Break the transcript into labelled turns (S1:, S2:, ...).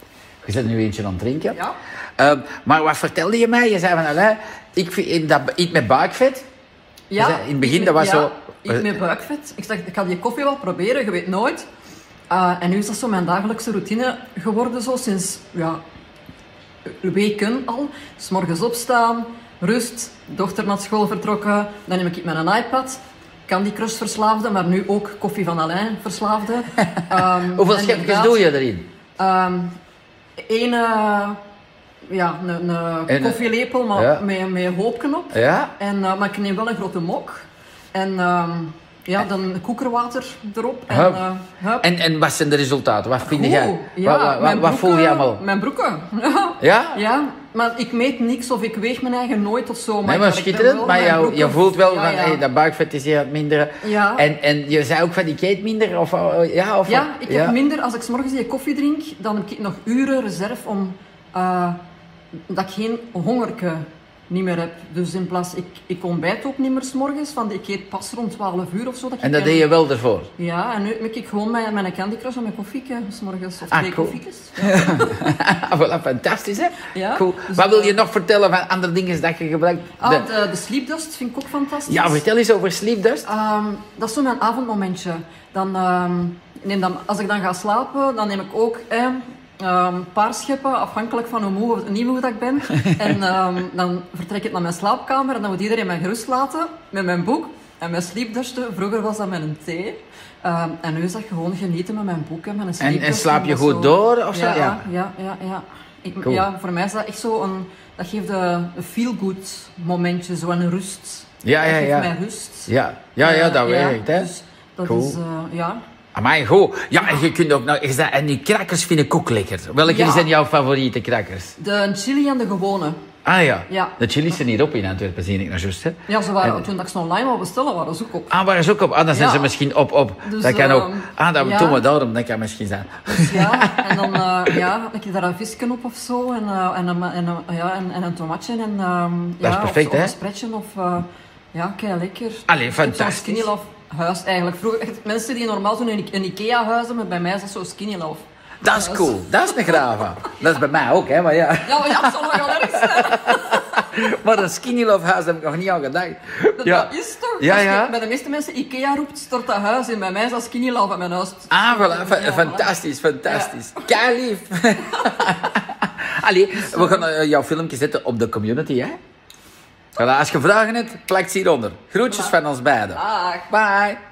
S1: Je zit nu eentje aan het drinken.
S2: Ja.
S1: Ehm, maar wat vertelde je mij? Je zei van Alain, ik vind in dat, iets met buikvet. Dus, hè, in het begin,
S2: ik
S1: dat
S2: met-
S1: was
S2: ja,
S1: zo- eh,
S2: Ik met buikvet. Ik dacht, ik ga die koffie wel proberen, je weet nooit. Eh, en nu is dat zo mijn dagelijkse routine geworden, zo sinds ja, weken al. Dus morgens opstaan, rust, dochter naar school vertrokken, dan neem ik mijn iPad. Candy Crush verslaafde, maar nu ook koffie van Alain verslaafde. Ehm,
S1: Hoeveel
S2: en
S1: schepjes
S2: inderdaad,
S1: doe je erin?
S2: Ehm Eén eh, ja, een, een
S1: En-
S2: koffielepel, maar
S1: Ja.
S2: met, met een hoopje op.
S1: Ja?
S2: En, eh, maar ik neem wel een grote mok. En ehm, ja, dan koekerwater erop. En,
S1: Eh. Hup.
S2: eh, hup.
S1: En, en wat zijn de resultaten? Wat vind jij?
S2: Oeh,
S1: Wat-
S2: ja,
S1: wat, wat,
S2: mijn
S1: wat voel je
S2: broeken-
S1: allemaal?
S2: Mijn broeken.
S1: Ja?
S2: ja, maar ik meet niks of ik weeg mijn eigen nooit of zo. Maar
S1: Nee,
S2: ik-
S1: maar
S2: ik ben
S1: schitterend.
S2: wel
S1: Maar
S2: mijn
S1: jou,
S2: broeken-
S1: je voelt wel
S2: Ja,
S1: van,
S2: ja.
S1: hey, dat buikvet is hier aan het minderen.
S2: Ja.
S1: En, en je zei ook van, ik eet minder? Of, eh, ja, of,
S2: Ja, ik heb minder. Als ik 's morgens die koffie drink, dan heb ik nog uren reserve om eh, dat ik geen hongerke niet meer heb. Dus in plaats, ik, ik ontbijt ook niet meer 's morgens. Want ik eet pas rond 12 uur of zo.
S1: En
S2: ik
S1: dat
S2: mijn-
S1: deed je wel ervoor?
S2: Ja, en nu heb ik gewoon mijn, mijn Candy Crush en mijn koffieke, s morgens. Of
S1: Ah,
S2: twee
S1: cool.
S2: koffiekes.
S1: Ah, voilà, fantastisch hè?
S2: Ja,
S1: Cool.
S2: dus
S1: Wat wil
S2: dat-
S1: je nog vertellen van andere dingen dat je gebruikt?
S2: Ah,
S1: De-
S2: de, de sleepdust vind ik ook fantastisch.
S1: Ja, vertel eens over sleepdust.
S2: Ehm, dat is zo mijn avondmomentje. Dan, ehm, neem dan, als ik dan ga slapen, dan neem ik ook eh, ehm, een paar scheppen, afhankelijk van hoe moe of niet moe dat ik ben. en ehm, dan vertrek ik naar mijn slaapkamer en dan moet iedereen mij gerust laten met mijn boek en mijn sleepdusten. Vroeger was dat met een thee. Ehm, en nu is dat gewoon genieten met mijn boek en mijn sleepdust.
S1: slaap je
S2: dat
S1: goed
S2: zo-
S1: door of zo?
S2: Ja,
S1: Ja.
S2: ja, ja. ja, Ik-
S1: Cool.
S2: ja, voor mij is dat echt zo een... Dat geeft een een feel-good momentje, zo een rust.
S1: Ja, ja,
S2: dat geeft
S1: ja.
S2: mij rust.
S1: Ja, ja, ja dat
S2: Eh,
S1: werkt hè?
S2: Dus dat
S1: Cool.
S2: is, eh, ja.
S1: Amai, goed. Ja, en je kunt ook nog... Is dat, en die crackers vind ik ook lekker. Welke
S2: Ja.
S1: zijn jouw favoriete crackers?
S2: De chili en de gewone.
S1: Ah ja.
S2: Ja.
S1: De chili zijn hier op in Antwerpen, zie ik nou juist hè?
S2: Ja, ze waren, toen dat ik ze online wou bestellen, waren ze ook op.
S1: Ah, waar is ook op? Ah, dan zijn
S2: Ja.
S1: ze misschien op, op.
S2: Dus,
S1: dat kan ook.
S2: ehm,
S1: Ah, dat
S2: ja.
S1: doen we daarom, dat kan misschien zijn.
S2: Dus ja, en dan eh, ja, had ik daar een visje op of zo. En, eh, en, een, en, een- ja, en, en een tomatje. En, ehm, ja,
S1: is perfect,
S2: of, zo,
S1: hè?
S2: Of een spreadje of... eh, ja, kei lekker.
S1: Allee,
S2: Ik heb zo'n
S1: fantastisch.
S2: Skinny Love huis eigenlijk. Vroeger, echt, mensen die normaal zo'n I- een Ikea huis hebben, bij mij is dat zo'n Skinny Love.
S1: Dat is cool, dat is een grava. Dat is bij mij ook, hè, maar ja.
S2: Ja, maar ja, dat zal nog wel erg zijn.
S1: Maar een skinny love house heb ik nog niet aan gedacht.
S2: Dat, dat is toch?
S1: Ja,
S2: Als je
S1: ja.
S2: bij de meeste mensen Ikea roept, stort dat huis in. Bij mij is dat Skinny Love uit mijn huis.
S1: Ah, voilà, fa-
S2: Ja, voilà.
S1: fantastisch, fantastisch. Kei lief. Allee, we gaan eh, jouw filmpje zetten op de community, hè? Voilà, als je vragen hebt, plak ze hieronder. Groetjes van ons beiden.
S2: Dag.
S1: Bye.